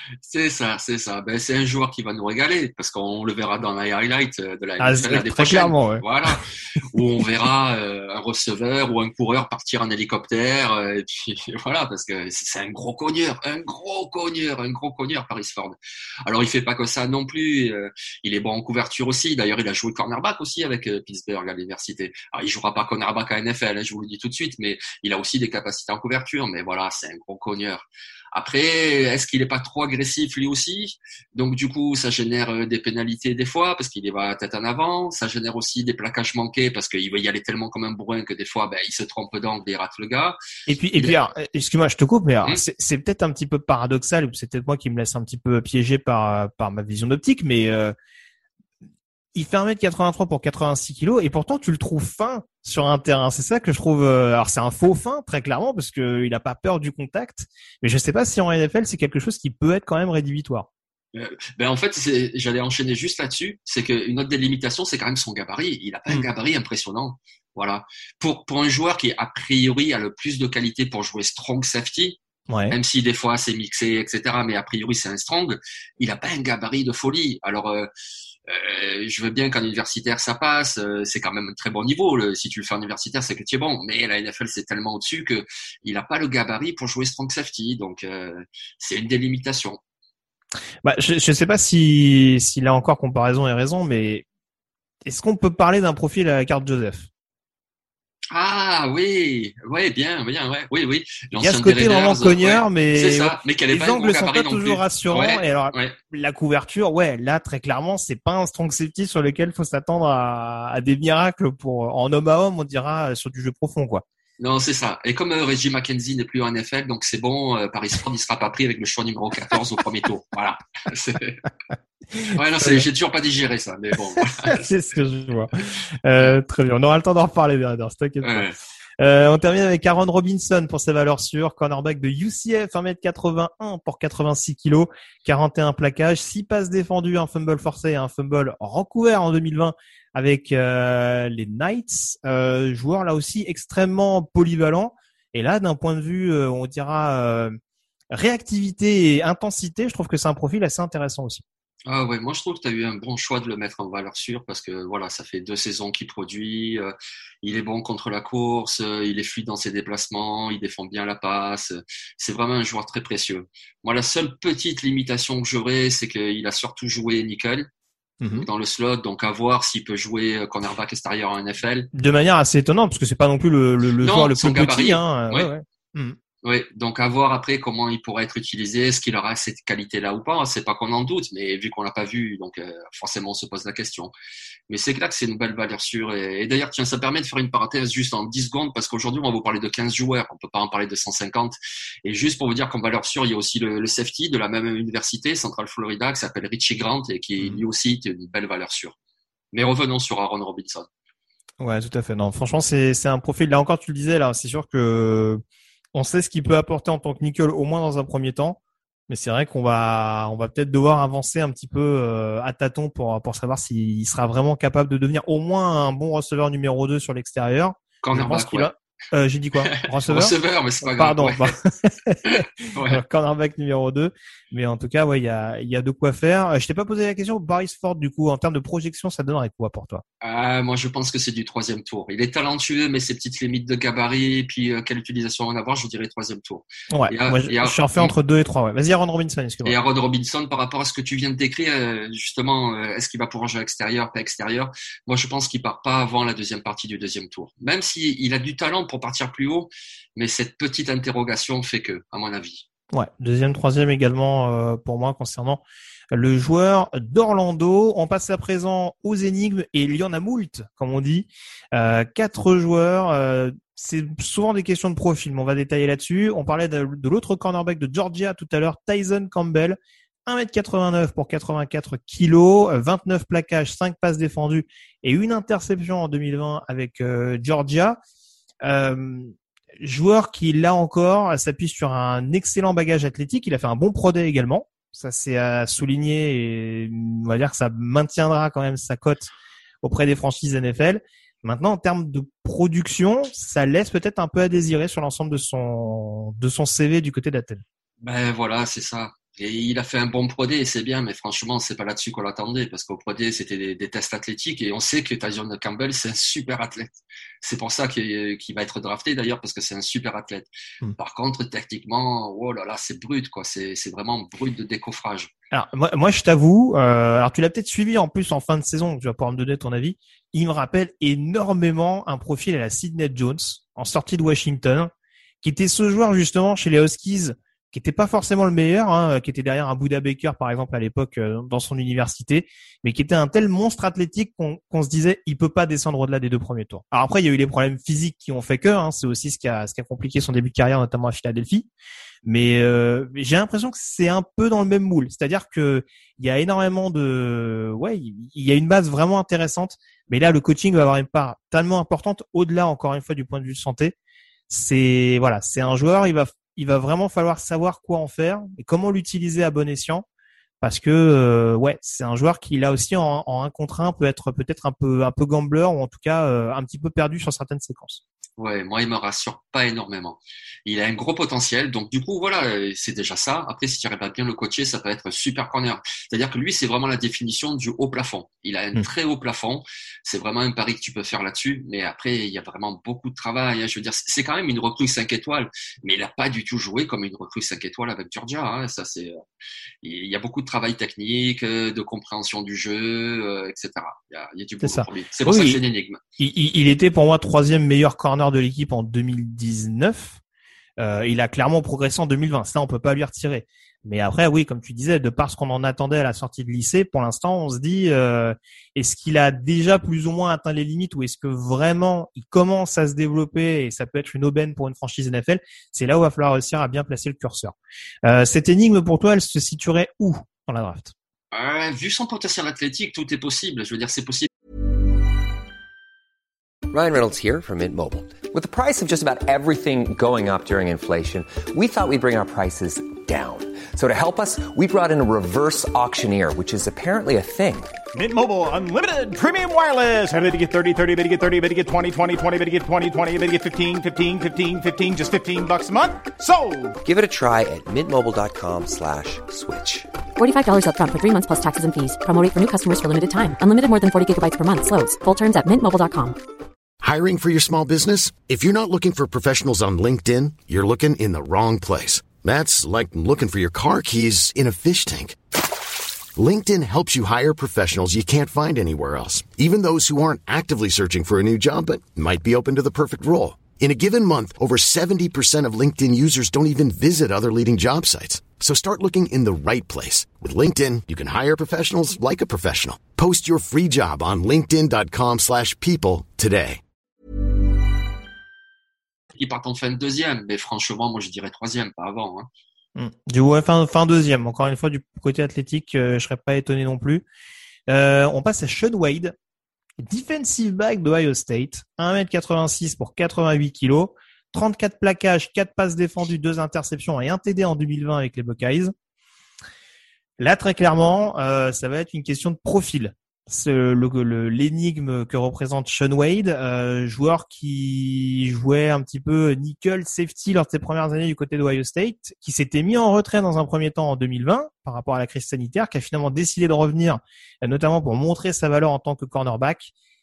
C'est ça, c'est ça. Ben, c'est un joueur qui va nous régaler parce qu'on le verra dans les highlights de la Ah, l'année prochaine. clairement, ouais. Voilà. où on verra euh, un receveur ou un coureur partir en hélicoptère. euh, et puis voilà, parce que c'est un gros cogneur, un gros cogneur, un gros cogneur, Paris Ford. Alors il fait pas que ça non plus. euh, il est bon en couverture aussi. D'ailleurs, il a joué cornerback aussi avec euh, Pittsburgh à l'université. Alors il jouera pas cornerback à NFL, hein, je vous le dis tout de suite, mais il a aussi des capacités en couverture. Mais voilà, c'est un gros cogneur. Après, est-ce qu'il est pas trop agressif lui aussi? Donc du coup, ça génère euh, des pénalités des fois parce qu'il va tête en avant. Ça génère aussi des plaquages manqués parce qu'il va y aller tellement comme un bourrin que des fois, ben, il se trompe d'angle et il rate le gars. Et puis, et Il puis, est- euh, excuse-moi, je te coupe, mais Hum. c'est- peut-être un petit peu paradoxal, ou c'est peut-être moi qui me laisse un petit peu piégé par, euh, par ma vision d'optique, mais euh, il fait 1m83 pour 86 kilos, et pourtant tu le trouves fin sur un terrain. C'est ça que je trouve. euh, alors c'est un faux fin, très clairement, parce que il a pas peur du contact. Mais je sais pas si en NFL c'est quelque chose qui peut être quand même rédhibitoire. Ben en fait, c'est- j'allais enchaîner juste là-dessus. C'est qu'une autre des limitations, c'est quand même son gabarit. Il a pas un Mm. gabarit impressionnant. Voilà. Pour pour un joueur qui a priori a le plus de qualité pour jouer strong safety, Ouais. même si des fois c'est mixé, etc. Mais a priori c'est un strong. Il a pas un gabarit de folie. Alors euh, euh, je veux bien qu'en universitaire ça passe. euh, c'est quand même un très bon niveau. Le, si tu le fais universitaire, c'est que tu es bon. Mais la NFL c'est tellement au-dessus que il a pas le gabarit pour jouer strong safety. Donc euh, c'est une des limitations. Bah, je ne sais pas si, si là encore comparaison est raison, mais est-ce qu'on peut parler d'un profil à la carte Joseph? Ah oui, oui, bien, bien, ouais, oui, oui. Il y a ce côté vraiment cogneur, ouais, mais c'est ça, mais qu'elle est les pas angles sont pas toujours plus. rassurants. Ouais, et alors, ouais. la couverture, ouais, là très clairement, c'est pas un strong safety sur lequel faut s'attendre à, à des miracles pour en homme à homme, on dira sur du jeu profond, quoi. Non, c'est ça. Et comme euh, Reggie McKenzie n'est plus en NFL, donc c'est bon, euh, Paris Ford, il sera pas pris avec le choix numéro 14 au premier tour. Voilà. Ouais, non, j'ai toujours pas digéré ça, mais bon. voilà. c'est ce que je vois. Euh, très bien, on aura le temps d'en reparler derrière, t'inquiète pas. Ouais. Euh, on termine avec Aaron Robinson pour ses valeurs sûres, cornerback de UCF, 1m81 pour 86 kg, 41 plaquages, 6 passes défendues, un fumble forcé et un fumble recouvert en 2020 avec euh, les Knights. Euh, joueur là aussi extrêmement polyvalent. Et là, d'un point de vue, euh, on dira euh, réactivité et intensité, je trouve que c'est un profil assez intéressant aussi. Ah ouais, moi je trouve que tu as eu un bon choix de le mettre en valeur sûre parce que voilà, ça fait deux saisons qu'il produit, il est bon contre la course, il est fluide dans ses déplacements, il défend bien la passe, c'est vraiment un joueur très précieux. Moi la seule petite limitation que j'aurais, c'est qu'il a surtout joué nickel Mhm. dans le slot, donc à voir s'il peut jouer euh, cornerback extérieur en NFL. De manière assez étonnante, parce que c'est pas non plus le, le, le Non, joueur le plus gabarit. petit. Hein. Ouais. Ouais, ouais. Mhm. Oui, donc à voir après comment il pourra être utilisé, est-ce qu'il aura cette qualité-là ou pas. C'est pas qu'on en doute, mais vu qu'on l'a pas vu, donc euh, forcément on se pose la question. Mais c'est clair que c'est une belle valeur sûre. Et, et d'ailleurs, tiens, ça permet de faire une parenthèse juste en 10 secondes, parce qu'aujourd'hui on va vous parler de 15 joueurs, on peut pas en parler de 150. Et juste pour vous dire qu'en valeur sûre, il y a aussi le, le safety de la même université, Central Florida, qui s'appelle Richie Grant et qui lui aussi est une belle valeur sûre. Mais revenons sur Aaron Robinson. Ouais, tout à fait. Non, franchement, c'est c'est un profil. Là encore, tu le disais, là, c'est sûr que on sait ce qu'il peut apporter en tant que nickel, au moins dans un premier temps. Mais c'est vrai qu'on va on va peut-être devoir avancer un petit peu euh, à tâtons pour pour savoir s'il sera vraiment capable de devenir au moins un bon receveur numéro 2 sur l'extérieur. Je pense Cornerback, qu'il ouais. a. Euh, J'ai dit quoi? Receveur? Receveur, mais c'est pas grave. Pardon. ouais. bah, Ouais. Alors, cornerback numéro 2. Mais en tout cas, ouais, il y a, il y a de quoi faire. Euh, Je t'ai pas posé la question. Boris Ford, du coup, en termes de projection, ça donnerait quoi pour toi? Ah, moi, je pense que c'est du troisième tour. Il est talentueux, mais ses petites limites de gabarit, puis euh, quelle utilisation en avoir, je vous dirais troisième tour. Ouais, moi, je suis en fait entre 2 et 3. Ouais. Vas-y, Aaron Robinson, Et. Aaron Robinson, par rapport à ce que tu viens de décrire, justement, est-ce qu'il va pouvoir jouer à extérieur, pas extérieur? Moi, je pense qu'il part pas avant la deuxième partie du deuxième tour. Même s'il il a du talent pour partir plus haut, mais cette petite interrogation fait que, à mon avis. Ouais, deuxième, troisième également euh, pour moi concernant le joueur d'Orlando. On passe à présent aux énigmes et il y en a moult, comme on dit. Euh, quatre joueurs. euh, c'est souvent des questions de profil, mais on va détailler là-dessus. On parlait de, l'autre cornerback de Georgia tout à l'heure, Tyson Campbell. 1m89 pour 84 kilos, euh, 29 plaquages, 5 passes défendues et une interception en 2020 avec Georgia. Euh, joueur qui, là encore, s'appuie sur un excellent bagage athlétique. Il a fait un bon pro également. Ça, c'est à souligner et on va dire que ça maintiendra quand même sa cote auprès des franchises NFL. Maintenant, en termes de production, ça laisse peut-être un peu à désirer sur l'ensemble de son, de son CV du côté d'Athènes. Ben voilà, c'est ça. Et il a fait un bon Pro D, c'est bien, mais franchement, c'est pas là-dessus qu'on l'attendait, parce qu'au Pro c'était des, des tests athlétiques, et on sait que Tyson Campbell, c'est un super athlète. C'est pour ça qu'il va être drafté, d'ailleurs, parce que c'est un super athlète. Hmm. Par contre, techniquement, oh là là, c'est brut, quoi. C'est vraiment brut de décoffrage. Alors moi, moi je t'avoue, euh, alors tu l'as peut-être suivi en plus en fin de saison, tu vas pouvoir me donner ton avis. Il me rappelle énormément un profil à la Sidney Jones en sortie de Washington, qui était ce joueur justement chez les Huskies, qui était pas forcément le meilleur, hein, qui était derrière un Buda Baker par exemple à l'époque euh, dans son université, mais qui était un tel monstre athlétique qu'on qu'on se disait il peut pas descendre au-delà des deux premiers tours. Alors après il y a eu les problèmes physiques qui ont fait que, hein, c'est aussi ce qui a ce qui a compliqué son début de carrière notamment à Philadelphie. Mais euh, j'ai l'impression que c'est un peu dans le même moule, c'est-à-dire que il y a énormément de, ouais, il y a une base vraiment intéressante, mais là le coaching va avoir une part tellement importante au-delà encore une fois du point de vue santé. C'est voilà, c'est un joueur, il va il va vraiment falloir savoir quoi en faire et comment l'utiliser à bon escient, parce que euh, ouais, c'est un joueur qui là aussi en, en un contre un peut être peut-être un peu un peu gambler ou en tout cas euh, un petit peu perdu sur certaines séquences. Ouais, moi, il me rassure pas énormément. Il a un gros potentiel, donc du coup, voilà, euh, c'est déjà ça. Après, si tu arrives à bien le coacher, ça peut être un super corner. C'est-à-dire que lui, c'est vraiment la définition du haut plafond. Il a un Mm. très haut plafond. C'est vraiment un pari que tu peux faire là-dessus. Mais après, il y a vraiment beaucoup de travail. hein. Je veux dire, c'est quand même une recrue 5 étoiles, mais il a pas du tout joué comme une recrue 5 étoiles avec Georgia. hein. Ça, c'est, euh, il y a beaucoup de travail technique, euh, de compréhension du jeu, etc. Il y a, il y a du boulot. C'est pour Oui, ça que c'est une énigme. Il- il était pour moi troisième meilleur corner de l'équipe en 2019. Euh, il a clairement progressé en 2020. Ça, on peut pas lui retirer. Mais après, oui, comme tu disais, de par ce qu'on en attendait à la sortie de lycée, pour l'instant, on se dit, euh, est-ce qu'il a déjà plus ou moins atteint les limites ou est-ce que vraiment il commence à se développer et ça peut être une aubaine pour une franchise NFL C'est là où il va falloir réussir à bien placer le curseur. Euh, cette énigme, pour toi, elle se situerait où dans la draft? Vu son potentiel athlétique, tout est possible. Je veux dire, c'est possible. Ryan Reynolds here from Mint Mobile. With the price of just about everything going up during inflation, we thought we'd bring our prices down. So to help us, we brought in a reverse auctioneer, which is apparently a thing. Mint Mobile unlimited premium wireless. Ready to get 30, 30, bit to get 30, bit to get 20, 20, 20, bit to get 20, 20, bit to get 15, 15, 15, 15 just 15 bucks a month. So, Give it a try at mintmobile.com slash switch. $45 upfront for three months plus taxes and fees. Promo for new customers for limited time. Unlimited more than 40 gigabytes per month. Slows. Full terms at mintmobile.com. Hiring for your small business? If you're not looking for professionals on LinkedIn, you're looking in the wrong place. That's like looking for your car keys in a fish tank. LinkedIn helps you hire professionals you can't find anywhere else, even those who aren't actively searching for a new job but might be open to the perfect role. In a given month, over 70% of LinkedIn users don't even visit other leading job sites. So start looking in the right place. With LinkedIn, you can hire professionals like a professional. Post your free job on linkedin.com slash people today. Ils partent en fin de deuxième, mais franchement, moi je dirais troisième, pas avant. Hein. Hmm. Du ouais, fin, fin deuxième. Encore une fois, du côté athlétique, euh, je serais pas étonné non plus. Euh, on passe à Sean Wade, defensive back d'Ohio State, 1m86 pour 88 kg, 34 plaquages, 4 passes défendues, 2 interceptions et un TD en 2020 avec les Buckeyes. Là, très clairement, euh, ça va être une question de profil l'énigme que représente Sean Wade, euh, joueur qui jouait un petit peu nickel safety lors de ses premières années du côté d'Ohio State, qui s'était mis en retrait dans un premier temps en 2020 par rapport à la crise sanitaire, qui a finalement décidé de revenir, notamment pour montrer sa valeur en tant que cornerback.